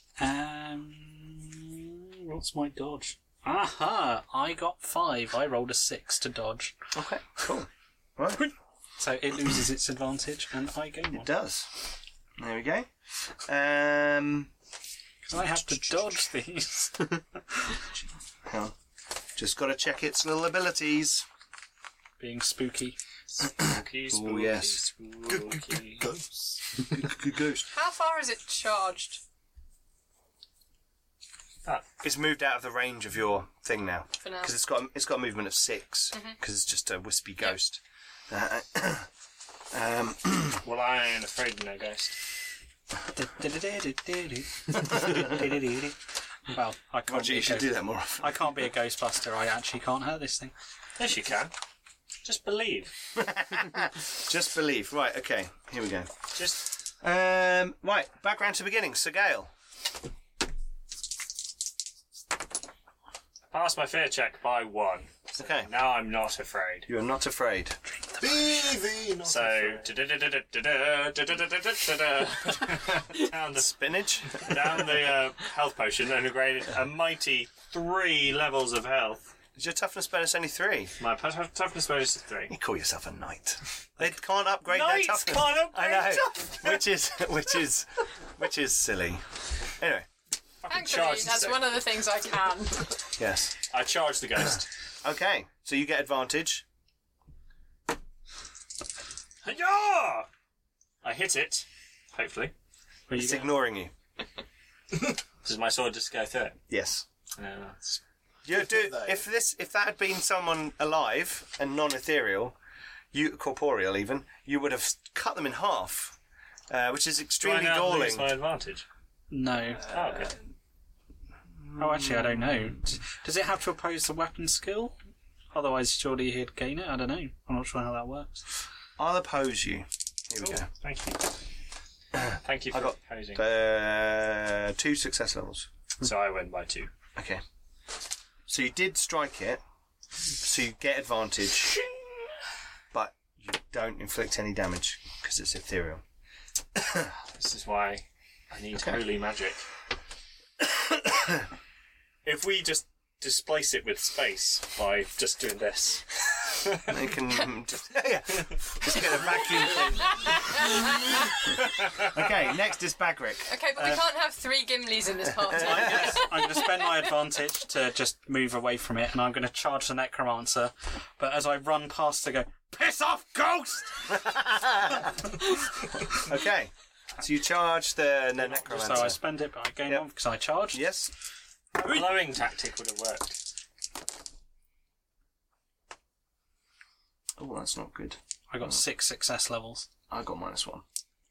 Um, what's my dodge? Aha! I got five. I rolled a six to dodge, Okay, cool. Right. so it loses its advantage, and I gain one It does. There we go. Um, because I have to dodge these. hang on. Just got to check its little abilities. Being spooky. Spooky, spooky, yes. spooky. Goose. How far is it charged? It's moved out of the range of your thing now For now. because it's got it's got a movement of six because it's just a wispy ghost. Uh, um, Well, I ain't afraid of no ghost. well, I can't. Roger, be a you should ghost- do that more often. I can't be a Ghostbuster. I actually can't hurt this thing. Yes, you can. Just believe. Just believe. Right, okay, here we go. Just Um, right, background to beginning. Sir Gale. pass my fear check by one. So Okay. Now I'm not afraid. You are not afraid. BV, not So da-da-da-da-da-da, da-da-da-da-da-da. down the Spinach. down the uh, health potion and upgraded a mighty three levels of health. Is your toughness bonus only three? My pu- toughness bonus is three. You call yourself a knight. They can't upgrade Knights their toughness. can't upgrade I know. toughness. Which is which is which is silly. Anyway, Thankfully, charge that's the- one of the things I can. yes. I charge the ghost. Okay, so you get advantage. yeah! I hit it. Hopefully, Where you It's go. ignoring you. does my sword just go through it? Yes. No, no, it's- You do though. if this if that had been someone alive and non ethereal, you corporeal even, you would have cut them in half. Uh, which is Do I extremely now galling. lose my advantage? No. Oh, okay. Oh, actually, I don't know. D- Does it have to oppose the weapon skill? Otherwise, surely he'd gain it. I don't know. I'm not sure how that works. I'll oppose you. Here we go. Thank you. Thank you I for got opposing. uh, two success levels. So I win by two. Okay. So you did strike it, so you get advantage, but you don't inflict any damage because it's ethereal. This is why I need Okay. holy magic. if we just displace it with space by just doing this, And you can just, yeah, just get a vacuum clean. okay, next is Bagric. Okay, but we Uh. can't have three Gimleys in this party. I'm going to spend my advantage to just move away from it, and I'm going to charge the necromancer. But as I run past, I go, "Piss off, ghost!" Okay, so you charge the, the necromancer. So I spend it, but I gain Yep. one because I charged. yes, blowing tactic would have worked. Oh, that's not good. I got six success levels, I got minus one.